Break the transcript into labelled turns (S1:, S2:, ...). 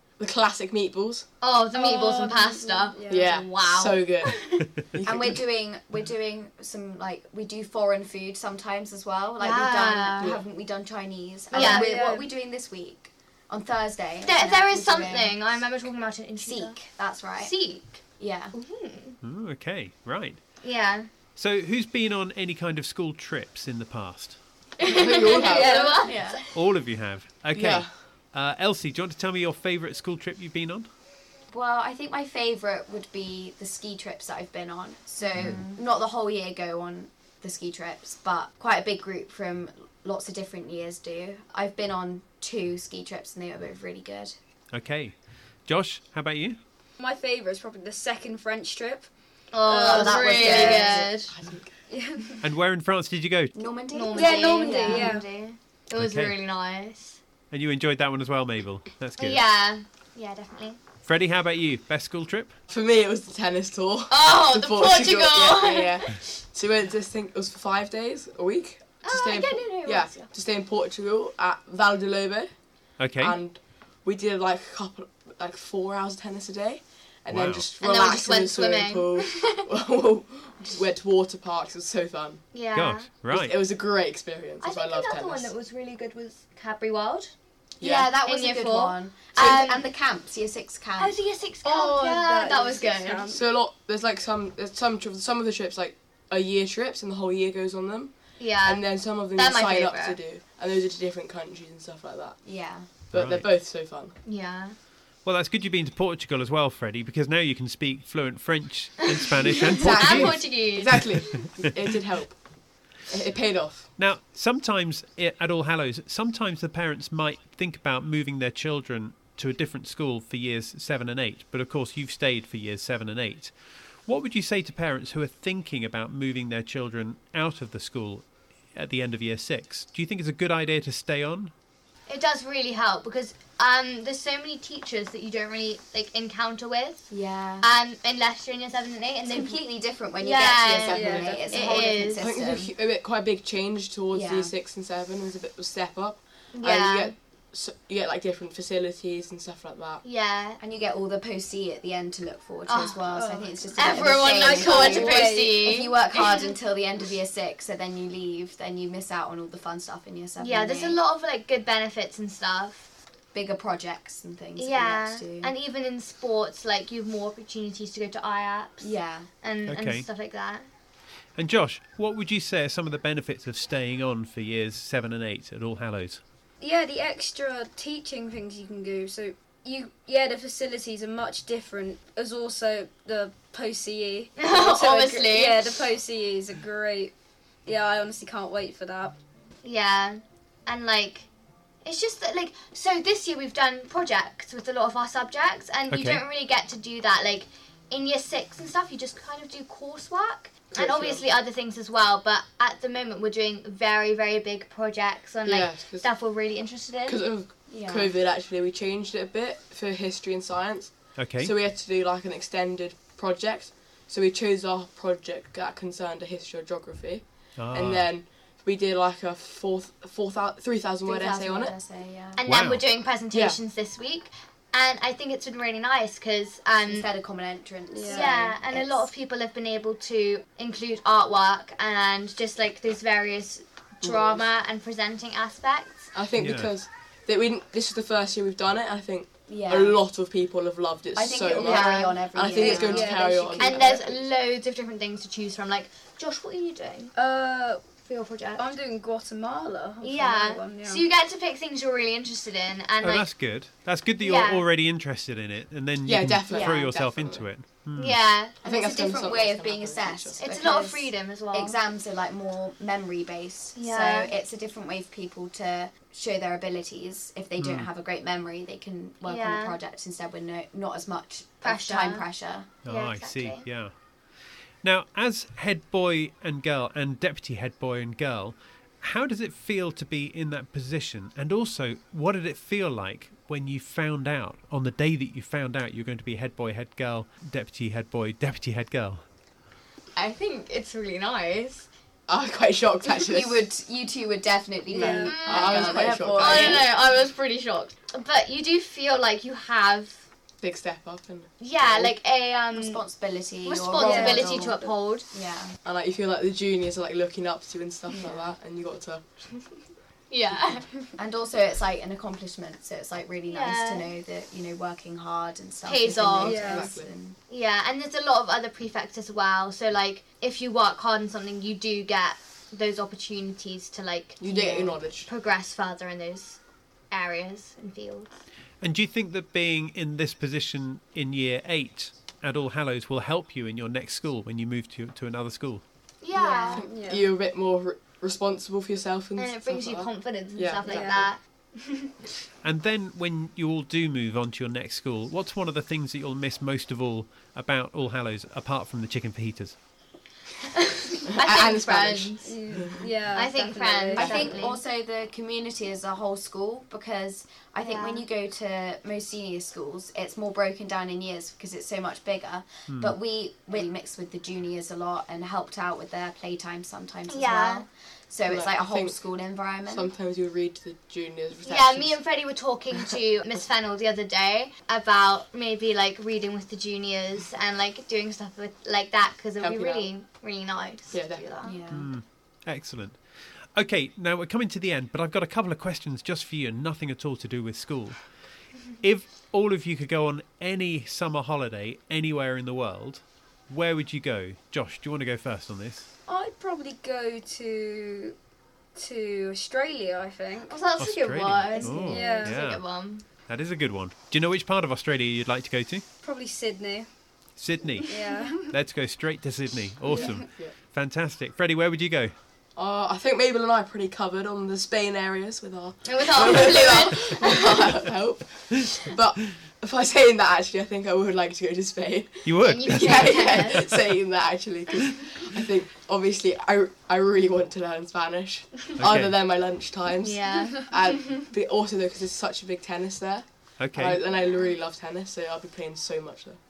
S1: The classic meatballs.
S2: oh, the meatballs and
S3: the
S2: pasta.
S3: meatballs,
S1: Yeah.
S2: Wow.
S1: So good.
S4: Oh,
S5: And we're doing we're doing some like we do foreign food sometimes as well. Like
S2: Yeah.
S5: we've done haven't we done Chinese? And
S2: Yeah.
S5: we're- What
S3: Yeah.
S5: are we doing this week on Thursday?
S2: There,
S5: isn't
S2: there
S5: it?
S2: is
S5: We're doing
S2: something I remember talking about it in
S5: Sikh. That's right.
S2: Seek.
S5: Yeah.
S4: Ooh, okay, right.
S2: Yeah.
S4: So, who's been on any kind of school trips in the past?
S1: I think we all have.
S2: Yeah.
S5: Yeah.
S4: All of you have. Okay.
S1: Yeah.
S4: Uh, Elsie, do you want to tell me your favourite school trip you've been on?
S5: Well, I think my favourite would be the ski trips that I've been on. So, not the whole year go on the ski trips, but quite a big group from lots of different years do. I've been on two ski trips and they were both really good.
S4: Okay. Josh, how about you?
S3: My favourite is probably the second French trip.
S2: Oh,
S5: Oh,
S2: that was
S5: that was
S2: really
S5: good.
S2: good.
S1: I think-
S2: Oh,
S4: And where in France did you go?
S5: Normandy?
S2: Normandy.
S3: Yeah, Normandy,
S5: yeah.
S3: yeah.
S2: It was
S4: Okay.
S2: really nice.
S4: And you enjoyed that one as well, Mabel. That's good.
S2: Yeah. Yeah, definitely.
S4: Freddie, how about you? Best school trip?
S1: For me, it was the tennis tour.
S2: Oh,
S1: To
S2: the Portugal.
S1: Yeah, yeah, yeah. So we went to, I think it was for five days, a week. To
S2: Oh,
S1: stay in
S2: yeah,
S1: Po-
S2: no, no, it
S1: yeah,
S2: was, yeah.
S1: to stay in Portugal at Val do Lobo.
S4: Okay.
S2: Um,
S1: and we did like a couple, like four hours of tennis a day, and
S4: Wow.
S1: then just
S2: And then we
S1: relaxed
S2: just
S1: in the
S2: went
S1: swimming pool. just went to water parks. It was so fun.
S2: Yeah.
S4: Gosh,
S1: It was-
S4: right.
S1: It was a great experience.
S2: I
S1: That's
S2: think
S1: why I
S2: another
S1: love tennis.
S2: one that was really good was Cadbury Wild.
S5: Yeah, that
S2: In
S5: was a
S2: year
S5: good
S2: four.
S5: one.
S2: Um,
S5: and, and the camps, year six camps.
S2: year six
S3: Oh,
S2: yeah,
S3: that
S2: that,
S3: is
S2: was
S3: six
S2: good.
S3: camp.
S1: So a lot. There's like some. There's some. tri- Some of the trips like a year trips, and the whole year goes on them.
S2: Yeah.
S1: and then some of them
S2: they're
S1: you
S2: my
S1: sign up to
S2: favourite.
S1: do, and those are to different countries and stuff like that.
S5: Yeah.
S1: But they're
S4: Right.
S1: both so fun.
S2: yeah.
S4: Well, that's good you've been to Portugal as well, Freddie, because now you can speak fluent French and Spanish and Portuguese.
S1: Exactly.
S2: And Portuguese.
S1: Exactly. it did help. It, it paid off.
S4: Now, sometimes i- at All Hallows, sometimes the parents might think about moving their children to a different school for years seven and eight, but of course you've stayed for years seven and eight. What would you say to parents who are thinking about moving their children out of the school at the end of year six? Do you think it's a good idea to stay on?
S2: It does really help because um, there's so many teachers that you don't really like encounter with
S5: Yeah.
S2: um, unless you're in your seven and eight, and
S5: it's
S2: they
S5: completely different when you
S2: Yeah,
S5: get to year seven
S3: yeah,
S5: and eight. It's a
S2: it
S5: whole
S2: is.
S1: I
S5: different
S1: think
S5: system.
S1: there's a, hu- a bit, quite a big change towards
S5: um, Yeah.
S1: year six and seven. There's a bit of a step up,
S2: Yeah.
S1: and you get so, you get like different facilities and stuff like that.
S2: yeah.
S5: And you get all the postee at the end to look forward to
S2: Oh,
S5: as well. So I think it's just a bit of a
S2: Everyone
S5: shame
S2: knows
S5: if
S2: how to
S5: you-
S2: proceed.
S5: If you work hard until the end of year six, and then you leave, then you miss out on all the fun stuff in year seven.
S2: yeah,
S5: and
S2: there's a
S5: eight.
S2: lot of like good benefits and stuff.
S5: bigger projects and things.
S2: yeah,
S5: that you get to do.
S2: and even in sports, like you have more opportunities to go to IAPS
S5: yeah.
S2: and,
S4: Okay.
S2: and stuff like that.
S4: And Josh, what would you say are some of the benefits of staying on for years seven and eight at All Hallows?
S3: Yeah, the extra teaching things you can do. So you, yeah, the facilities are much different. As also the post CE. E. Also a gr-
S2: Obviously.
S3: yeah, the post CE E is a great. Yeah, I honestly can't wait for that.
S2: Yeah, and like, it's just that like, so this year we've done projects with a lot of our subjects, and you
S4: Okay.
S2: don't really get to do that like in year six and stuff. You just kind of do coursework, and obviously other things as well. But at the moment, we're doing very, very big projects on like
S1: Yeah, 'cause-
S2: stuff we're really interested
S1: because
S2: in.
S1: of
S5: Yeah.
S1: COVID, actually, we changed it a bit for history and science.
S4: Okay.
S1: So we had to do like an extended project. So we chose our project that concerned a history or geography,
S4: Ah.
S1: and then we did like a four, four thousand, three thousand word essay on it.
S5: yeah.
S2: And
S4: Wow.
S2: then we're doing presentations this week. And I think it's been really nice because um,
S5: Instead of common entrance.
S3: Yeah.
S5: so
S2: Yeah, and a lot
S5: it's-
S2: of people have been able to include artwork and just like those various drama and presenting aspects.
S1: I think
S4: Yeah.
S1: because that we didn't- this is the first year we've done it. I think
S5: yeah.
S1: a lot of people have loved it
S5: I think
S1: so
S5: it will
S1: much.
S5: carry on every
S1: And I
S5: year.
S1: think it's going to
S3: Yeah, they
S1: carry
S3: should
S1: on.
S3: keep
S2: And there's loads of different things to choose from. Like, Josh, what are you doing
S3: Uh,
S2: for your project?
S3: I'm doing Guatemala. for
S2: yeah.
S3: that one, yeah.
S2: so you get to pick things you're really interested in, and
S4: Oh,
S2: like,
S4: that's good. That's good that you're
S2: Yeah.
S4: already interested in it, and then you
S1: Yeah,
S4: can
S1: definitely.
S4: throw
S5: Yeah,
S4: yourself
S1: definitely.
S4: into it.
S2: yeah,
S1: I think
S5: it's
S1: that's
S5: a
S1: gonna be
S5: different
S1: something
S5: way
S1: that's
S5: of
S1: gonna happen in
S5: being
S1: the
S5: assessed.
S1: future.
S2: it's a lot of
S5: Because
S2: freedom as well.
S5: Exams are like more memory based.
S2: Yeah.
S5: So it's a different way for people to show their abilities. If they
S1: Hmm.
S5: don't have a great memory, they can work on
S2: Yeah.
S5: a project instead with no, not as much of
S2: Pressure.
S5: time pressure.
S4: Oh,
S2: Yeah,
S4: I see.
S2: exactly.
S4: Yeah. Now, as head boy and girl, and deputy head boy and girl, how does it feel to be in that position? And also, what did it feel like when you found out on the day that you found out you're going to be head boy, head girl, deputy head boy, deputy head girl?
S2: I think it's really nice.
S1: I was quite shocked actually.
S5: You would, you two would definitely be.
S3: Yeah.
S1: I was
S5: girl,
S1: quite
S5: head
S1: shocked.
S5: boy.
S2: Oh, I don't know. I was pretty shocked, but you do feel like you have,
S1: big step up and,
S2: yeah, like a um,
S5: Responsibility. your
S2: responsibility
S5: role
S2: to
S5: model.
S2: uphold.
S5: Yeah.
S1: and like you feel like the juniors are like looking up to you and stuff like that, and you got to
S2: Yeah.
S5: And also, it's like an accomplishment, so it's like really nice to
S2: Yeah.
S5: know that you know working hard and stuff
S2: Pays
S5: is rewarded
S3: off. Yeah.
S1: Exactly.
S5: and-
S2: Yeah, and there's a lot of other prefects as well. So like if you work hard on something, you do get those opportunities to like
S1: you get
S5: Yeah.
S1: acknowledged.
S2: progress further in those areas and fields.
S4: And do you think that being in this position in year eight at All Hallows will help you in your next school when you move to, to another school?
S2: Yeah.
S3: Yeah.
S1: You're a bit more re- responsible for yourself and,
S2: And it brings you
S1: stuff like
S2: confidence and
S1: Yeah.
S2: stuff like
S3: Yeah.
S2: that.
S4: And then when you all do move on to your next school, what's one of the things that you'll miss most of all about All Hallows, apart from the chicken fajitas?
S2: I think
S1: and Spanish.
S2: friends.
S3: Mm, yeah.
S2: I think
S3: definitely.
S5: I
S2: friends.
S5: think
S2: Exactly.
S5: also the community as a whole school because I think
S2: Yeah.
S5: when you go to most senior schools, it's more broken down in years because it's so much bigger.
S1: Hmm.
S5: But we really mixed with the juniors a lot and helped out with their playtime sometimes
S2: Yeah.
S5: as well. So it's
S1: Like,
S5: like a
S1: I
S5: whole
S1: think
S5: school
S1: that.
S5: environment.
S1: Sometimes you read to the juniors.
S2: Yeah, me
S1: receptions.
S2: and Freddie were talking to Miss Fennell the other day about maybe like reading with the juniors and like doing stuff with like that because it would be
S1: Helping out.
S2: really, really nice.
S1: Yeah,
S2: to do that.
S5: yeah.
S4: Excellent. Okay, now we're coming to the end, but I've got a couple of questions just for you, and nothing at all to do with school. If all of you could go on any summer holiday anywhere in the world, where would you go? Josh, do you want to go first on this?
S3: I'd probably go to to Australia. I think.
S2: Well, that's a good
S4: Australia.
S2: one.
S4: Ooh,
S3: Yeah.
S2: That's a
S4: yeah.
S2: good one.
S4: That is a good one. Do you know which part of Australia you'd like to go to?
S3: Probably Sydney.
S4: Sydney.
S3: Yeah.
S4: Let's go straight to Sydney. Awesome.
S1: Yeah.
S4: Fantastic. Freddie, where would you go?
S1: Uh, I think Mabel and I are pretty covered on the Spain areas with our
S2: And with our fluid.
S1: help. But by saying that, actually, I think I would like to go to Spain.
S4: You would?
S2: And you can
S1: yeah,
S2: take
S1: yeah, saying that actually, 'cause I think obviously I, I really want to learn Spanish,
S4: Okay.
S1: other than my lunch times.
S2: Yeah.
S1: And but also though, because there's such a big tennis there,
S4: Okay.
S1: I, and I really love tennis, so I'll be playing so much there.